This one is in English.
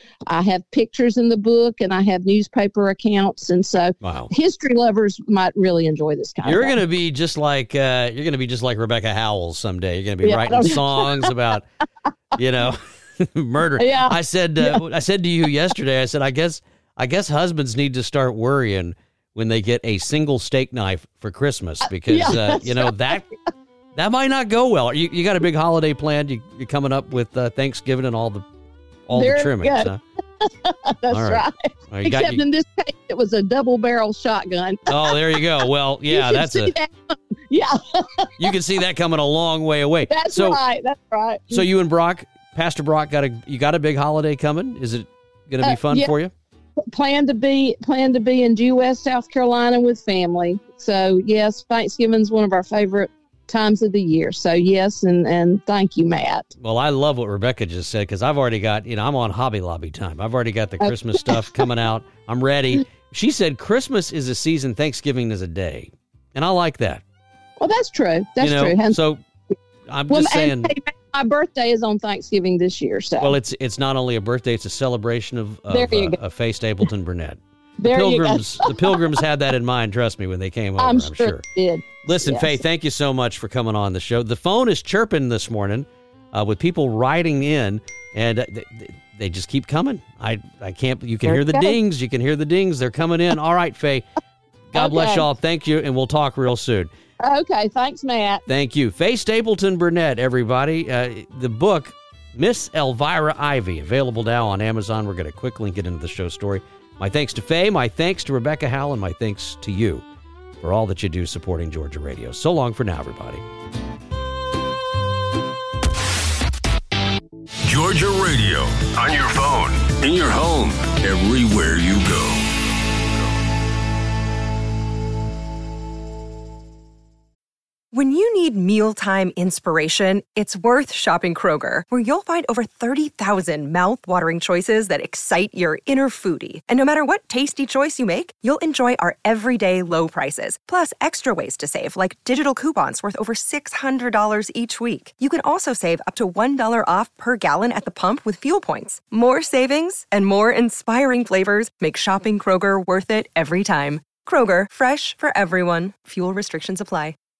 I have pictures in the book, and I have newspaper accounts, and so wow. history lovers might really enjoy this kind You're of. gonna be just like uh, you're gonna be just like Rebecca Howells someday. You're gonna be Yeah, writing songs about, you know, murder. Yeah. I said uh, I said to you yesterday. I said I guess I guess husbands need to start worrying when they get a single steak knife for Christmas because yeah, uh, you know that that might not go well. You you got a big holiday planned. You, you're coming up with uh, Thanksgiving and all the all There the trimmings. Huh? That's all right. right. Except you- in this case, it was a double barrel shotgun. oh, there you go. Well, yeah, that's a that. Yeah, you can see that coming a long way away. that's so right. That's right. So you and Brock, Pastor Brock, got a you got a big holiday coming. Is it going to be Uh, fun yeah. for you? plan to be plan to be in Due West, South Carolina with family. So yes, Thanksgiving's one of our favorite times of the year. So yes, and and thank you, Matt. Well, I love what Rebecca just said because I've already got you know I'm on Hobby Lobby time. I've already got the Christmas stuff coming out. I'm ready. She said Christmas is a season, Thanksgiving is a day, and I like that. Well, that's true. That's you know, true. And, so I'm well, just saying. hey, my birthday is on Thanksgiving this year. So Well, it's it's not only a birthday; it's a celebration of of, uh, of Fay Stapleton Burnett. The there pilgrims, the pilgrims had that in mind. Trust me when they came over. I'm I'm, sure, sure. did. Listen, Yes. Fay, thank you so much for coming on the show. The phone is chirping this morning uh, with people writing in, and uh, th- th- they just keep coming. I I can't. You can hear the Okay. dings. You can hear the dings. They're coming in. All right, Fay. God bless y'all. Thank you, and we'll talk real soon. Okay, thanks, Matt. Thank you, Fay Stapleton Burnett. Everybody, uh, the book Miss Elvira Ivey available now on Amazon. We're going to quick link it into the show story. My thanks to Fay. My thanks to Rebecca Howell, and my thanks to you for all that you do supporting Georgia Radio. So long for now, everybody. Georgia Radio. On your phone, in your home, everywhere you go. When you need mealtime inspiration, it's worth shopping Kroger, where you'll find over 30,000 mouthwatering choices that excite your inner foodie. And no matter what tasty choice you make, you'll enjoy our everyday low prices, plus extra ways to save, like digital coupons worth over $600 each week. You can also save up to $1 off per gallon at the pump with fuel points. More savings and more inspiring flavors make shopping Kroger worth it every time. Kroger, fresh for everyone. Fuel restrictions apply.